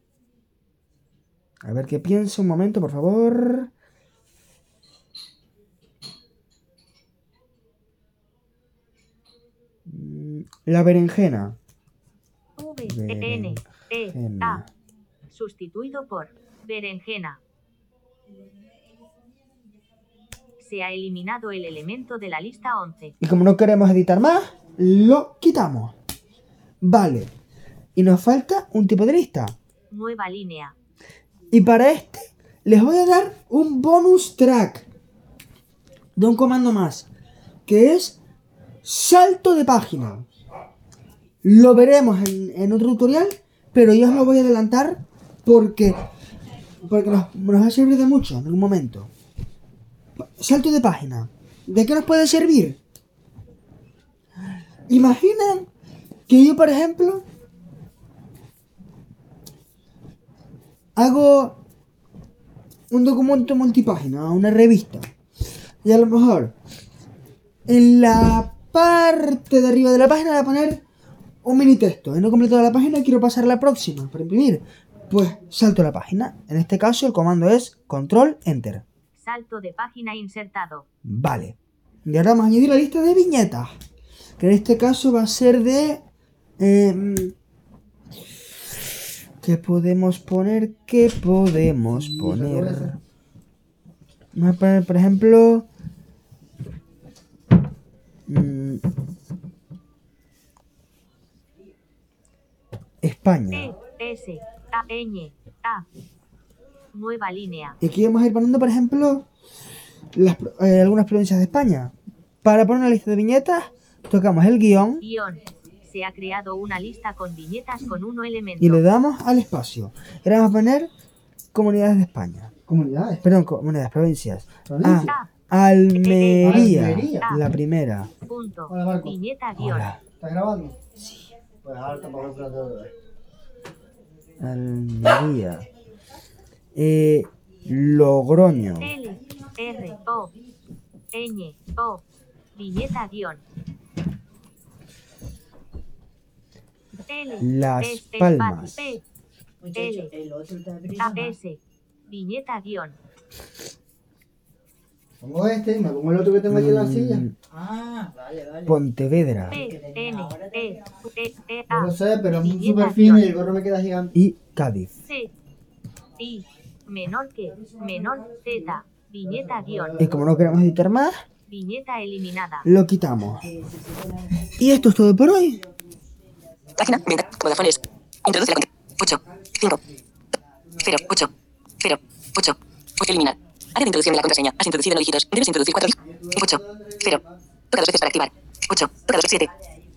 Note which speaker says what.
Speaker 1: A ver qué pienso un momento, por favor. Mm, La berenjena.
Speaker 2: V, E, N, E, A.
Speaker 1: Berenjena.
Speaker 2: Sustituido por berenjena. Se ha eliminado el elemento de la lista 11.
Speaker 1: Y como no queremos editar más, lo quitamos. Vale. Y nos falta un tipo de lista.
Speaker 2: Nueva línea.
Speaker 1: Y para este les voy a dar un bonus track de un comando más, que es salto de página. Lo veremos en, en otro tutorial, pero yo os lo voy a adelantar porque, porque nos, nos va a servir de mucho en algún momento. Salto de página. ¿De qué nos puede servir? Imaginen que yo, por ejemplo, hago un documento multipágina, una revista. Y a lo mejor en la parte de arriba de la página voy a poner un mini texto. Y no he completado la página, quiero pasar a la próxima para imprimir. Pues salto a la página. En este caso el comando es control enter.
Speaker 2: Salto de página insertado.
Speaker 1: Vale. Y ahora vamos a añadir la lista de viñetas. Que en este caso va a ser de... em, ¿Qué podemos poner? ¿Qué podemos poner? Vamos a poner, por ejemplo... mm, España.
Speaker 2: E, S, A, Ñ, A. Nueva línea.
Speaker 1: Y aquí vamos a ir poniendo, por ejemplo, las pro- eh, algunas provincias de España. Para poner una lista de viñetas, tocamos el guión
Speaker 2: Guión. Se ha creado una lista con viñetas con uno elemento.
Speaker 1: y le damos al espacio. Y ahora vamos a poner comunidades de España.
Speaker 3: Comunidades.
Speaker 1: Perdón, comunidades, provincias.
Speaker 3: Provincias.
Speaker 1: Ah, Almería,
Speaker 3: Almería.
Speaker 1: la primera.
Speaker 2: Punto.
Speaker 3: Hola, Marco.
Speaker 2: Viñeta guión.
Speaker 1: Hola.
Speaker 3: ¿Estás grabando? Sí. Pues ahora tampoco creo que
Speaker 1: Almería. Eh, Logroño.
Speaker 2: L, R, O, Ñ, O. Viñeta guión. L,
Speaker 1: Las
Speaker 2: S, espacio,
Speaker 1: Palmas.
Speaker 2: P, L, A, S. Viñeta guión.
Speaker 3: Pongo este y me pongo el otro que tengo aquí en la
Speaker 1: Mm,
Speaker 3: silla.
Speaker 4: Ah, vale, vale.
Speaker 1: Pontevedra.
Speaker 2: P, N, E, E, E,
Speaker 3: No
Speaker 2: A.
Speaker 3: lo sé, pero es
Speaker 2: Viñeta
Speaker 3: súper fino y
Speaker 2: guión.
Speaker 3: el gorro me queda gigante.
Speaker 1: Y Cádiz.
Speaker 2: C, I, menor que, menor, Z. Viñeta guión.
Speaker 1: Y como no queremos editar más,
Speaker 2: Viñeta eliminada.
Speaker 1: lo quitamos. Y esto es todo por hoy.
Speaker 5: Página, venta, Vodafone es. Introduce la cuenta. 8, 5, 0, 8, 0, 8. Eliminar. Área de introducción de la contraseña. Has introducido no dígitos. Debes introducir 4 dígitos. 8, 0. Toca dos veces para activar. 8, toca dos veces 7.